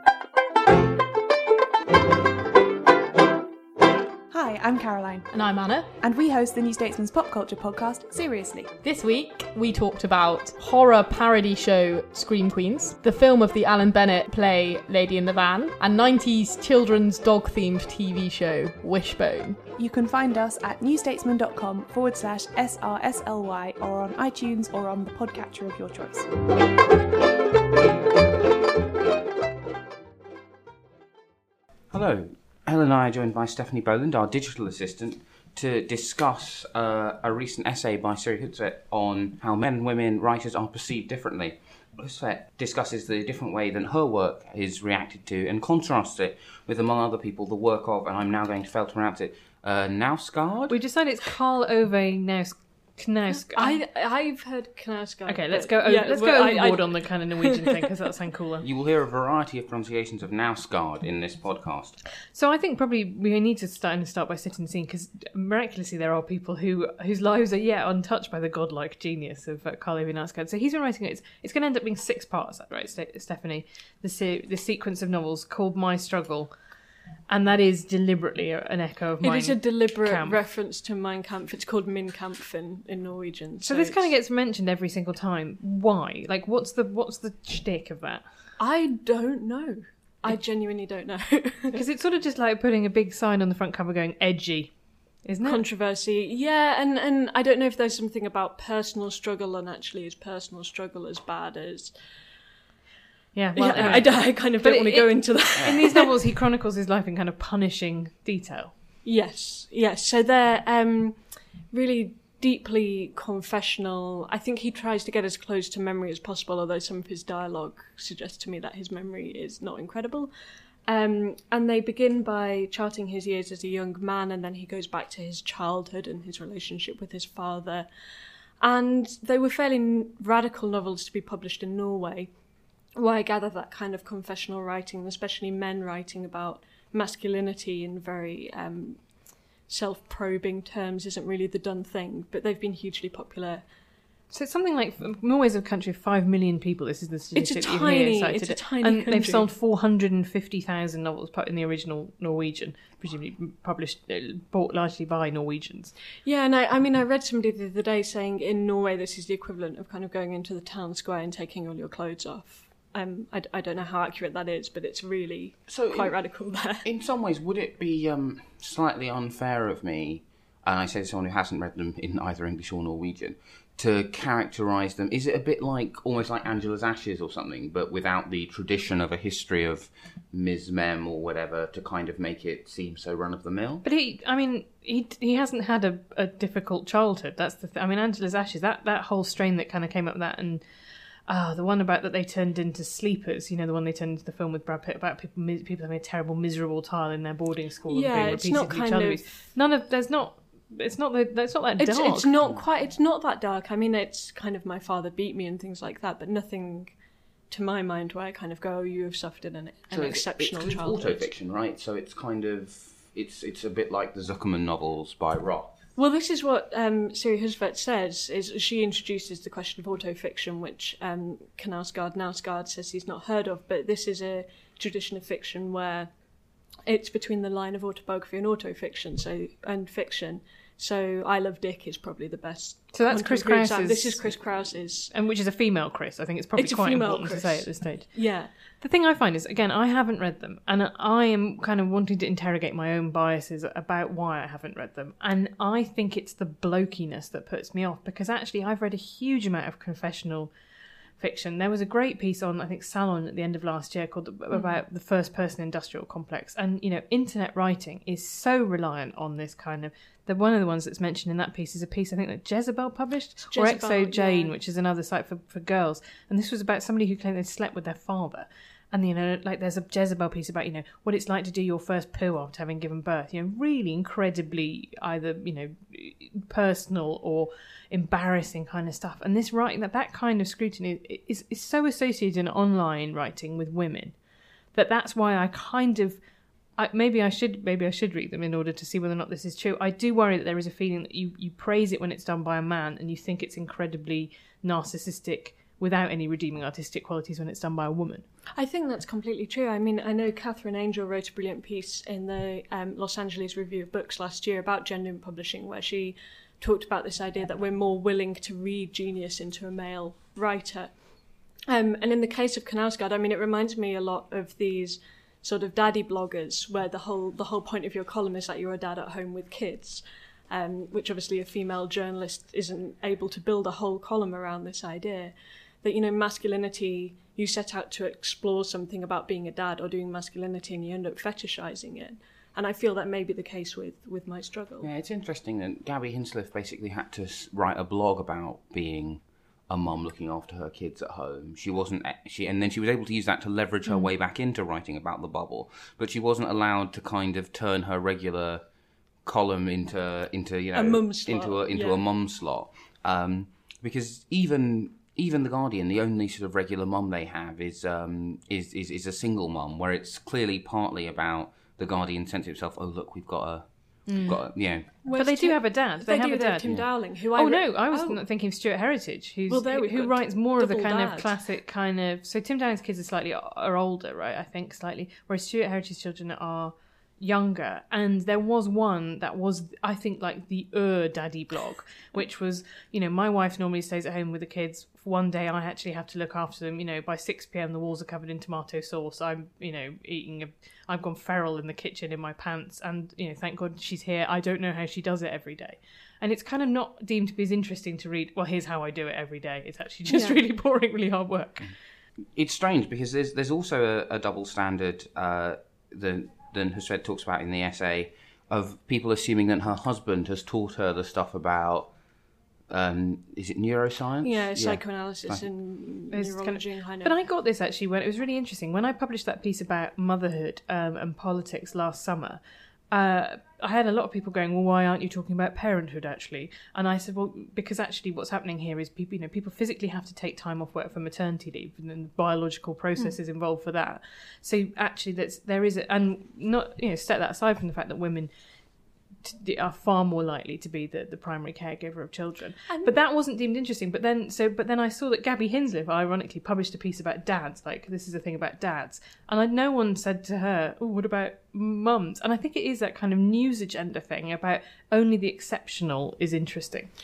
Hi, I'm Caroline, And I'm Anna. and we host the New Statesman's pop culture podcast, Seriously. This week we talked about horror parody show Scream Queens, the film of the Alan Bennett play Lady in the Van, and 90s children's dog themed TV show Wishbone. You can find us at newstatesman.com forward slash SRSLY or on iTunes or on the podcatcher of your choice. Hello. Helen and I are joined by Stephanie Boland, our digital assistant, to discuss uh, a recent essay by Siri Hustvedt on how men and women writers are perceived differently. Hustvedt discusses the different way that her work is reacted to and contrasts it with, among other people, the work of, and I'm now going to fail to pronounce it, uh, Knausgaard? We decided it's Karl Ove Knaus. Knaus. I I've heard Knausgaard. Okay, let's but- go. yeah, let's well, go I- overboard I- on the kind of Norwegian thing because that sounds cooler. You will hear a variety of pronunciations of Knausgaard in this podcast. So I think probably we need to start and start by setting the scene because miraculously there are people who whose lives are yet untouched by the godlike genius of uh, Karl Ove Knausgaard. So he's been writing it. It's, it's going to end up being six parts, right, Ste- Stephanie? The se- the sequence of novels called My Struggle, and that is deliberately an echo of It Mein is a deliberate Kampf. reference to Mein Kampf. It's called Min Kampf in, in Norwegian. So this kind of gets mentioned every single time. Why? Like, what's the what's the shtick of that? I don't know. I genuinely don't know. Because it's sort of just like putting a big sign on the front cover going edgy, isn't it? Controversy, yeah, and and I don't know if there's something about personal struggle, and actually, is personal struggle as bad as? Yeah, well, yeah, anyway. I, I kind of But don't want to go into that. in these novels, he chronicles his life in kind of punishing detail. Yes, yes. So they're um, really deeply confessional. I think he tries to get as close to memory as possible, although some of his dialogue suggests to me that his memory is not incredible. Um, and they begin by charting his years as a young man, and then he goes back to his childhood and his relationship with his father. And they were fairly radical novels to be published in Norway where I gather that kind of confessional writing, especially men writing about masculinity in very um, self probing terms, isn't really the done thing, but they've been hugely popular. So it's something like Norway's a country of five million people. This is the statistic you tiny- hear cited. it's a tiny and they've sold four hundred and fifty thousand novels in the original Norwegian, presumably published, uh, bought largely by Norwegians. Yeah, and I, I mean, I read somebody the other day saying in Norway this is the equivalent of kind of going into the town square and taking all your clothes off. Um, I, I don't know how accurate that is, but it's really So quite in- radical there. In some ways, would it be um, slightly unfair of me, and I say to someone who hasn't read them in either English or Norwegian, to characterise them? Is it a bit like almost like Angela's Ashes or something, but without the tradition of a history of Ms. Mem or whatever to kind of make it seem so run of the mill? But he, I mean, he he hasn't had a, a difficult childhood. That's the. Th- I mean, Angela's Ashes. That that whole strain that kind of came up with that, and Ah, the one about that they turned into sleepers. You know, the one they turned into the film with Brad Pitt about people mis- people having a terrible, miserable time in their boarding school Yeah, and being it's not repeatedly kind child of- None of there's not. It's not the. It's not that It's, dark. it's not quite. It's not that dark. I mean, it's kind of my father beat me and things like that, but nothing to my mind where I kind of go, oh, you have suffered an, an So it's, exceptional it's kind of childhood. autofiction, right? So it's kind of it's it's a bit like the Zuckerman novels by Roth. Well, this is what um, Siri Hustvedt says. Is she introduces the question of autofiction, which um, Knausgaard Nausgaard says he's not heard of, but this is a tradition of fiction where it's between the line of autobiography and autofiction, so and fiction. So I Love Dick is probably the best. So that's Chris. Kraus's- This is Chris Kraus's. and which is a female Chris. I think it's probably It's quite important Chris. to say at this stage. Yeah, The thing I find is, again, I haven't read them, and I am kind of wanting to interrogate my own biases about why I haven't read them. And I think it's the blokiness that puts me off because actually I've read a huge amount of confessional fiction. There was a great piece on, I think, Salon at the end of last year called mm. about the first person industrial complex. And, you know, internet writing is so reliant on this kind of. The, one of the ones that's mentioned in that piece is a piece I think that Jezebel published, or Jezebel, xoJane, yeah. which is another site for, for girls. And this was about somebody who claimed they'd slept with their father. And, you know, like there's a Jezebel piece about, you know, what it's like to do your first poo after having given birth. You know, really incredibly either, you know, personal or embarrassing kind of stuff. And this writing, that, that kind of scrutiny is, is so associated in online writing with women that that's why I kind of I, maybe I should maybe I should read them in order to see whether or not this is true. I do worry that there is a feeling that you you praise it when it's done by a man and you think it's incredibly narcissistic without any redeeming artistic qualities when it's done by a woman. I think that's completely true. I mean, I know Katherine Angel wrote a brilliant piece in the um, Los Angeles Review of Books last year about gender in publishing, where she talked about this idea that we're more willing to read genius into a male writer. Um, and in the case of Knausgaard, I mean, it reminds me a lot of these sort of daddy bloggers, where the whole the whole point of your column is that you're a dad at home with kids, um, which obviously a female journalist isn't able to build a whole column around this idea that you know masculinity. You set out to explore something about being a dad or doing masculinity, and you end up fetishizing it. And I feel that may be the case with with my struggle. Yeah, it's interesting that Gabby Hinsliff basically had to write a blog about being a mum looking after her kids at home. She wasn't she, and then she was able to use that to leverage Mm. her way back into writing about the bubble. But she wasn't allowed to kind of turn her regular column into into you know mum slot, into a into yeah. a mum slot. Um, because even even the Guardian, the only sort of regular mum they have is um is, is is a single mum, where it's clearly partly about the Guardian sense of itself. Oh look, we've got a we've got a, you know but they do have a dad. They, have do, a they have dad. Tim Dowling, who I Oh re- no, I was Oh. not thinking of Stuart Heritage, who's Well, there who, we've who got writes more of the double kind of classic kind of. So Tim Dowling's kids are slightly are older, right? I think slightly, whereas Stuart Heritage's children are younger. And there was one that was, I think, like the er daddy blog, which was, you know, my wife normally stays at home with the kids. One day I actually have to look after them. You know, by six pm the walls are covered in tomato sauce. I'm, you know, eating. A, I've gone feral in the kitchen in my pants, and you know, thank God she's here. I don't know how she does it every day. And it's kind of not deemed to be as interesting to read. Well, here's how I do it every day. It's actually just Yeah. really boring, really hard work. it's strange because there's there's also a, a double standard uh, that that Hustvedt talks about in the essay of people assuming that her husband has taught her the stuff about um, is it neuroscience? Yeah, psychoanalysis Psych- and It's kind of- neurology and kind of. But I got this actually when it was really interesting when I published that piece about motherhood um, and politics last summer. Uh, I had a lot of people going, "Well, why aren't you talking about parenthood?" Actually, and I said, "Well, because actually, what's happening here is people, you know, people physically have to take time off work for maternity leave, and the biological processes involved for that. So actually, that's there is, a, and not you know, set that aside from the fact that women are far more likely to be the, the primary caregiver of children. but that wasn't deemed interesting. But then, so but then I saw that Gabby Hinsliff, ironically, published a piece about dads. Like this is a thing about dads, and I, no one said to her, "Oh, what about mums?" And I think it is that kind of news agenda thing about only the exceptional is interesting.